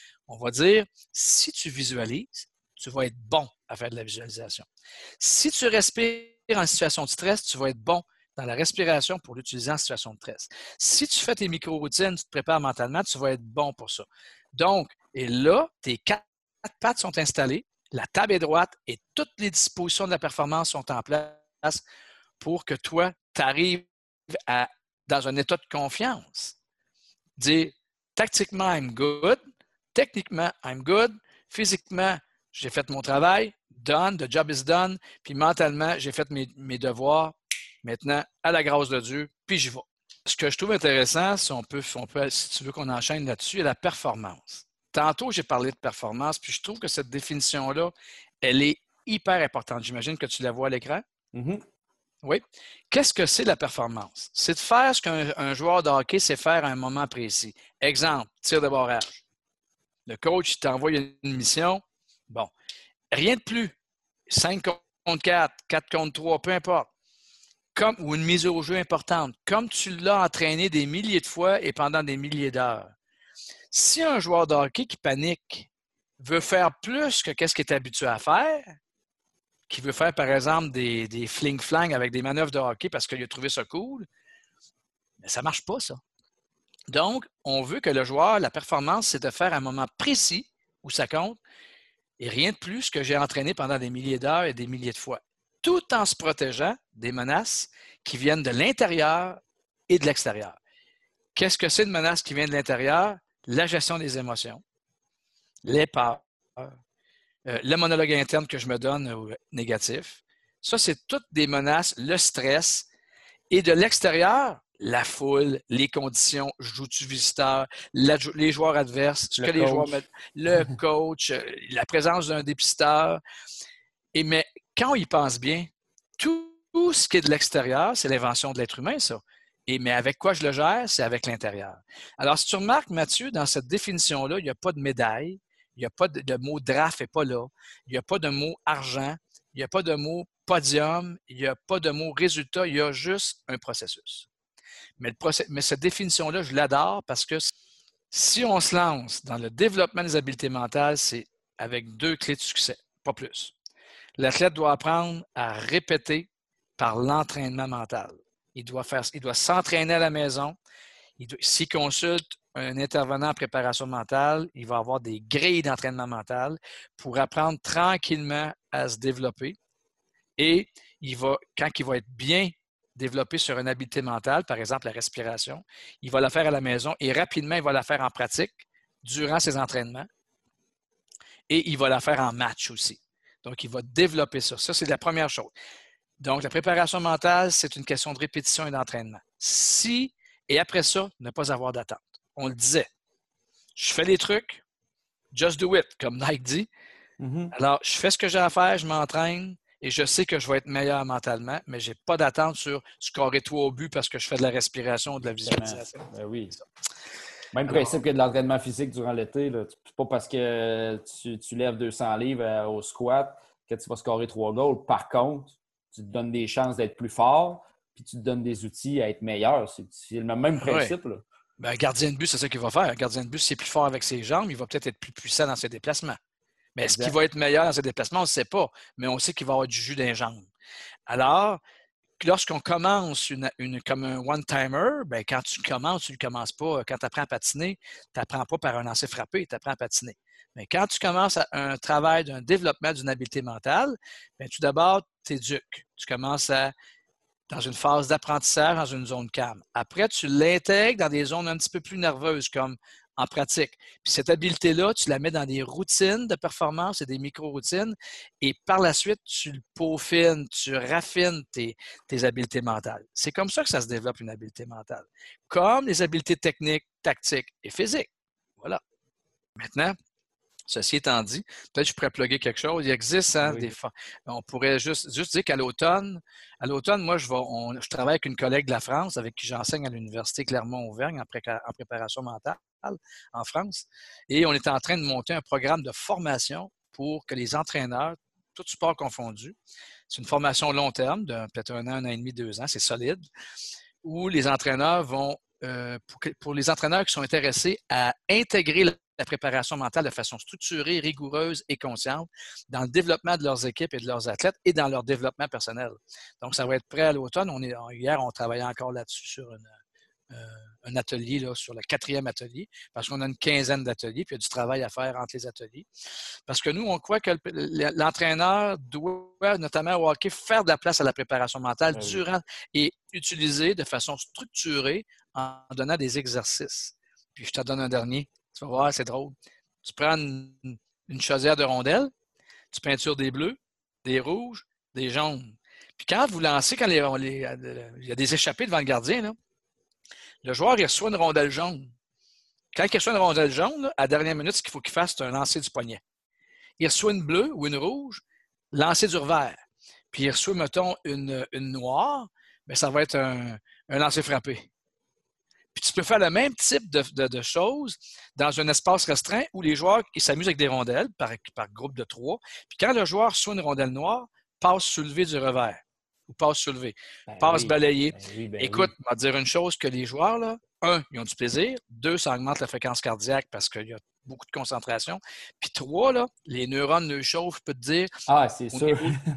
On va dire, si tu visualises, tu vas être bon à faire de la visualisation. Si tu respires en situation de stress, tu vas être bon dans la respiration pour l'utiliser en situation de stress. Si tu fais tes micro-routines, tu te prépares mentalement, tu vas être bon pour ça. Donc, et là, tes quatre pattes sont installées, la table est droite et toutes les dispositions de la performance sont en place pour que toi, tu arrives à, dans un état de confiance. Dire, tactiquement, I'm good. Techniquement, I'm good. Physiquement, j'ai fait mon travail. Done. The job is done. Puis mentalement, j'ai fait mes, devoirs. Maintenant, à la grâce de Dieu, puis j'y vais. Ce que je trouve intéressant, si on peut, si tu veux qu'on enchaîne là-dessus, est la performance. Tantôt, j'ai parlé de performance, puis je trouve que cette définition-là, elle est hyper importante. J'imagine que tu la vois à l'écran. Mm-hmm. Oui. Qu'est-ce que c'est la performance? C'est de faire ce qu'un joueur de hockey sait faire à un moment précis. Exemple, tir de barrage. Le coach t'envoie une mission. Bon, rien de plus. 5 contre 4, 4 contre 3, peu importe ou une mise au jeu importante, comme tu l'as entraîné des milliers de fois et pendant des milliers d'heures. Si un joueur de hockey qui panique veut faire plus que ce qu'il est habitué à faire, qui veut faire par exemple des, fling-flang avec des manœuvres de hockey parce qu'il a trouvé ça cool, mais ça ne marche pas, ça. Donc, on veut que le joueur, la performance, c'est de faire un moment précis où ça compte et rien de plus que j'ai entraîné pendant des milliers d'heures et des milliers de fois tout en se protégeant des menaces qui viennent de l'intérieur et de l'extérieur. Qu'est-ce que c'est une menace qui vient de l'intérieur? La gestion des émotions, les peurs, euh, le monologue interne que je me donne au négatif. Ça, c'est toutes des menaces, le stress. Et de l'extérieur, la foule, les conditions, joue-tu visiteur, les joueurs adverses, ce que les joueurs le coach, euh, la présence d'un dépisteur. Et mais quand y pense bien, tout, ce qui est de l'extérieur, c'est l'invention de l'être humain, ça. Et, mais avec quoi je le gère? C'est avec l'intérieur. Alors, si tu remarques, Mathieu, dans cette définition-là, il n'y a pas de médaille, il n'y a pas de, mot draft n'est pas là, il n'y a pas de mot argent, il n'y a pas de mot podium, il n'y a pas de mot résultat, il y a juste un processus. Mais, mais cette définition-là, je l'adore parce que si on se lance dans le développement des habiletés mentales, c'est avec deux clés de succès, pas plus. L'athlète doit apprendre à répéter par l'entraînement mental. Il doit, faire, il doit s'entraîner à la maison. S'il consulte un intervenant en préparation mentale, il va avoir des grilles d'entraînement mental pour apprendre tranquillement à se développer. Et il va, quand il va être bien développé sur une habileté mentale, par exemple la respiration, il va la faire à la maison et rapidement, il va la faire en pratique durant ses entraînements. Et il va la faire en match aussi. Donc, il va développer ça. Ça, c'est la première chose. Donc, la préparation mentale, c'est une question de répétition et d'entraînement. Si, et après ça, ne pas avoir d'attente. On le disait. Je fais les trucs, just do it, comme Nike dit. Mm-hmm. Alors, je fais ce que j'ai à faire, je m'entraîne et je sais que je vais être meilleur mentalement, mais je n'ai pas d'attente sur scorer toi au but parce que je fais de la respiration ou de la visualisation. Ben oui. Même principe que de l'entraînement physique durant l'été. Pas parce que tu, lèves 200 livres euh, au squat que tu vas scorer trois goals. Par contre, tu te donnes des chances d'être plus fort, puis tu te donnes des outils à être meilleur. C'est le même principe. un ben, gardien de but, c'est ça qu'il va faire. Un gardien de but, c'est plus fort avec ses jambes, il va peut-être être plus puissant dans ses déplacements. Mais est-ce qu'il va être meilleur dans ses déplacements? On ne sait pas. Mais on sait qu'il va avoir du jus dans les jambes. Alors, lorsqu'on commence une, comme un one-timer, ben, quand tu commences, tu ne commences pas. Quand tu apprends à patiner, tu n'apprends pas par un lancer frappé, tu apprends à patiner. Mais quand tu commences un travail d'un développement d'une habileté mentale, ben, tout d'abord, tu éduques. Tu commences à, dans une phase d'apprentissage, dans une zone calme. Après, tu l'intègres dans des zones un petit peu plus nerveuses, comme en pratique. Puis cette habileté-là, tu la mets dans des routines de performance et des micro-routines, et par la suite, tu le peaufines, tu raffines tes, tes habiletés mentales. C'est comme ça que ça se développe une habileté mentale, comme les habiletés techniques, tactiques et physiques. Voilà. Maintenant, Ceci étant dit, peut-être que je pourrais plugger quelque chose. Il existe hein, des On pourrait juste, juste dire qu'à l'automne, à l'automne, moi, je, vais, je travaille avec une collègue de la France avec qui j'enseigne à l'Université Clermont-Auvergne en, préparation mentale en France. Et on est en train de monter un programme de formation pour que les entraîneurs, tout sport confondu, c'est une formation long terme, de peut-être un an, un an et demi, deux ans, c'est solide, où les entraîneurs vont euh, pour, les entraîneurs qui sont intéressés à intégrer la, préparation mentale de façon structurée, rigoureuse et consciente dans le développement de leurs équipes et de leurs athlètes et dans leur développement personnel. Donc, ça va être prêt à l'automne. hier, on travaillait encore là-dessus sur une, euh, un atelier là, sur le quatrième atelier, parce qu'on a une quinzaine d'ateliers, puis il y a du travail à faire entre les ateliers. Parce que nous, on croit que l'entraîneur doit, notamment au hockey, faire de la place à la préparation mentale ben durant et utiliser de façon structurée en donnant des exercices. Puis je te donne un dernier. Tu vas voir, c'est drôle. Tu prends une, une chaudière de rondelles, tu peintures des bleus, des rouges, des jaunes. Puis quand vous lancez, quand il y a des échappées devant le gardien, le joueur, reçoit une rondelle jaune. Quand il reçoit une rondelle jaune, à la dernière minute, ce qu'il faut qu'il fasse, c'est un lancer du poignet. Il reçoit une bleue ou une rouge, lancer du revers. Puis il reçoit, mettons, une, noire, mais ça va être un, lancer frappé. Puis tu peux faire le même type de, choses dans un espace restreint où les joueurs s'amusent avec des rondelles par, par groupe de trois. Puis quand le joueur reçoit une rondelle noire, passe soulevé du revers ou passe soulevé, ben passe balayé. Ben ben Écoute, on va dire une chose que les joueurs, là, un, ils ont du plaisir. Deux, ça augmente la fréquence cardiaque parce qu'il y a beaucoup de concentration. Puis trois, là, les neurones ne chauffent, je peux te dire. Ah, c'est sûr.